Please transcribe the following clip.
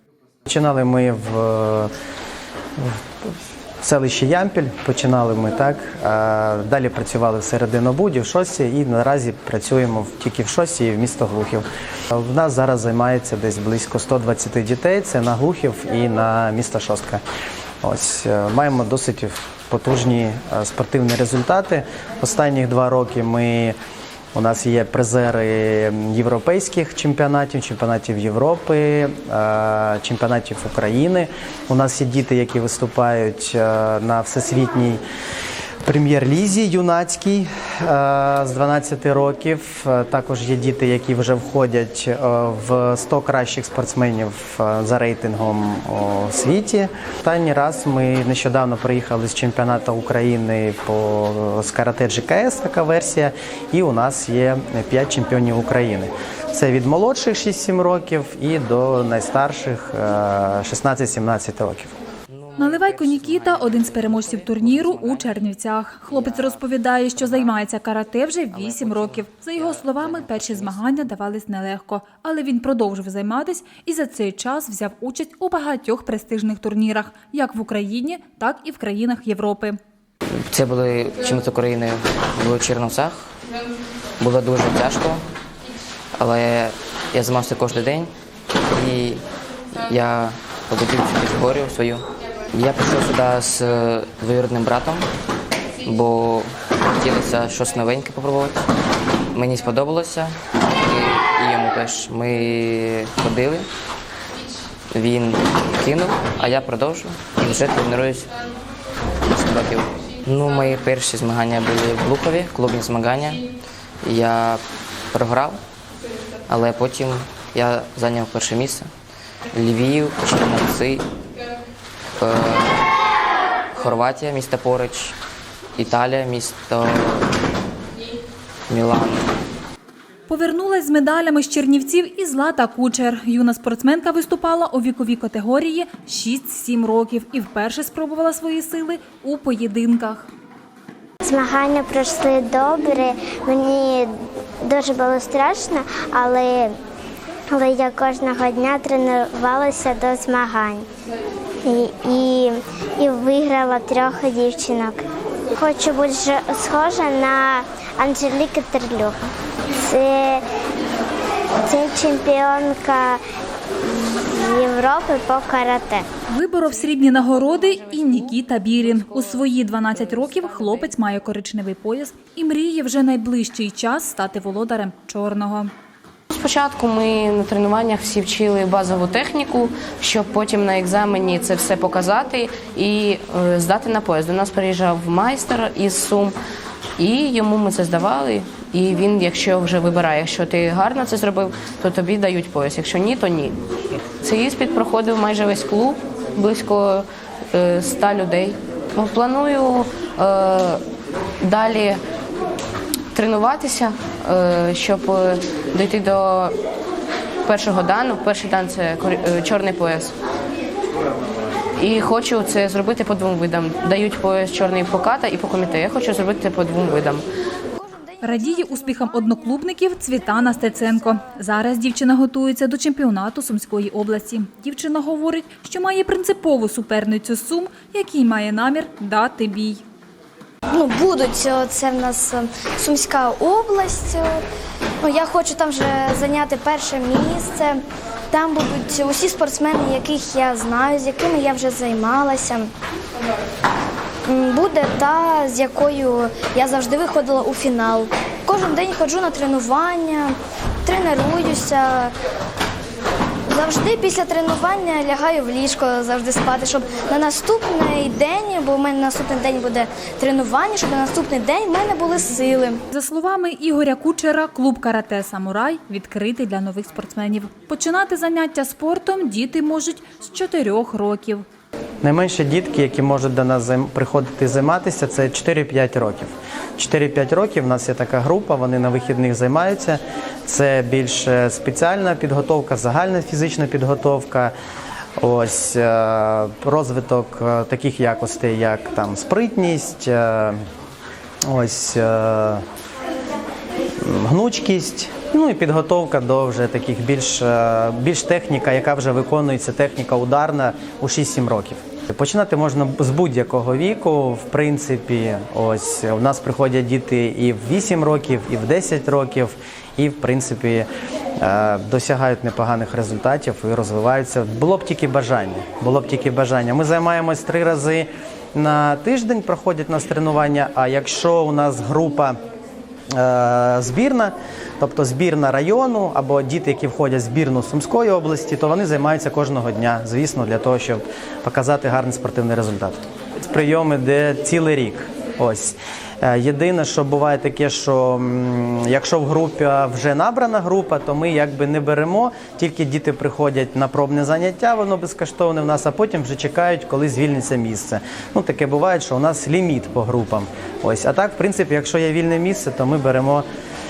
Починали ми в, в селищі Ямпіль, починали ми так. Далі працювали в Серединобуді, в Шосі і наразі працюємо тільки в Шосі і в місто Глухів. В нас зараз займається десь близько 120 дітей. Це на Глухів і на місто Шостка. Ось е, маємо досить потужні е, спортивні результати. Останніх два роки ми у нас є призери європейських чемпіонатів, чемпіонатів Європи, е, чемпіонатів України. У нас є діти, які виступають е, на всесвітній прем'єр-лізі юнацькій е, з 12 років. Е, Також є діти, які вже входять е, в 100 кращих спортсменів за рейтингом у світі. Останній раз ми нещодавно приїхали з чемпіонату України по з карате GKS, така версія, і у нас є 5 чемпіонів України. Це від молодших 6-7 років і до найстарших е, 16-17 років. Наливайко Нікіта – один з переможців турніру у Чернівцях. Хлопець розповідає, що займається карате вже 8 років. За його словами, перші змагання давались нелегко, але він продовжив займатися і за цей час взяв участь у багатьох престижних турнірах, як в Україні, так і в країнах Європи. Це були чемпіонат України в Черновцях. Було дуже тяжко, але я займався кожен день і я побудив категорію свою. Я прийшов сюди з е, двоюрідним братом, бо хотілося щось новеньке попробувати. Мені сподобалося і, йому теж. Ми ходили, він кинув, а я продовжив і вже тренуюсь 8 років. Ну, мої перші змагання були в Глухові, клубні змагання. Я програв, але потім я зайняв перше місце. Львів, Чернівці, Хорватія, місто поруч, Італія, місто Мілан. Повернулась з медалями з Чернівців і Злата Кучер. Юна спортсменка виступала у віковій категорії 6-7 років і вперше спробувала свої сили у поєдинках. Змагання пройшли добре. Мені дуже було страшно, але, але я кожного дня тренувалася до змагань і, і, виграла трьох дівчинок. Хочу бути схожа на Анжеліки Терлюк. Це, це чемпіонка Європи по карате. Виборов срібні нагороди і Нікіта Бірін. У свої 12 років хлопець має коричневий пояс і мріє вже найближчий час стати володарем чорного. Спочатку ми на тренуваннях всі вчили базову техніку, щоб потім на екзамені це все показати і е, здати на поїзд. До нас приїжджав майстер із Сум, і йому ми це здавали. І він, якщо вже вибирає, якщо ти гарно це зробив, то тобі дають пояс. Якщо ні, то ні. Цей іспит проходив майже весь клуб, близько е, ста людей. Ну, Планую е, далі тренуватися, щоб е, дійти до першого дану. Перший дан це е, чорний пояс. І хочу це зробити по двом видам. Дають пояс чорний по ката і по комітет. Я хочу зробити по двом видам. Радіє успіхам одноклубників Цвітана Стеценко. Зараз дівчина готується до чемпіонату Сумської області. Дівчина говорить, що має принципову суперницю Сум, який має намір дати бій. Ну, будуть е, це в нас е, Сумська область. е, Ну, я хочу там вже зайняти перше місце. Там будуть усі спортсмени, яких я знаю, з якими я вже займалася. Буде та, з якою я завжди виходила у фінал. Кожен день ходжу на тренування, тренуюся. Завжди після тренування лягаю в ліжко завжди спати, щоб на наступний день, бо в мене наступний день буде тренування, щоб на наступний день в мене були сили. За словами Ігоря Кучера, клуб карате Самурай відкритий для нових спортсменів. Починати заняття спортом діти можуть з 4 років. Найменші дітки, які можуть до нас приходити займатися, це 4-5 років. 4-5 років у нас є така група, вони на вихідних займаються. Це більш е, спеціальна підготовка, загальна фізична підготовка. Ось е, розвиток е, таких якостей, як там спритність, ось гнучкість, ну і підготовка до вже таких більш, е, більш техніка, яка вже виконується, техніка ударна у 6-7 років. Починати можна з будь-якого віку. В принципі, ось у нас приходять діти і в 8 років, і в 10 років, і в принципі е, досягають непоганих результатів і розвиваються. Було б тільки бажання. Було б тільки бажання. Ми займаємось три рази на тиждень, проходять нас тренування. А якщо у нас група збірна, тобто збірна району або діти, які входять в збірну Сумської області, то вони займаються кожного дня, звісно, для того, щоб показати гарний спортивний результат. Прийоми, де цілий рік. Ось. Е, Єдине, що буває таке, що якщо в групі вже набрана група, то ми якби не беремо, тільки діти приходять на пробне заняття, воно безкоштовне в нас, а потім вже чекають, коли звільниться місце. Ну таке буває, що у нас ліміт по групам. Ось, а так, в принципі, якщо є вільне місце, то ми беремо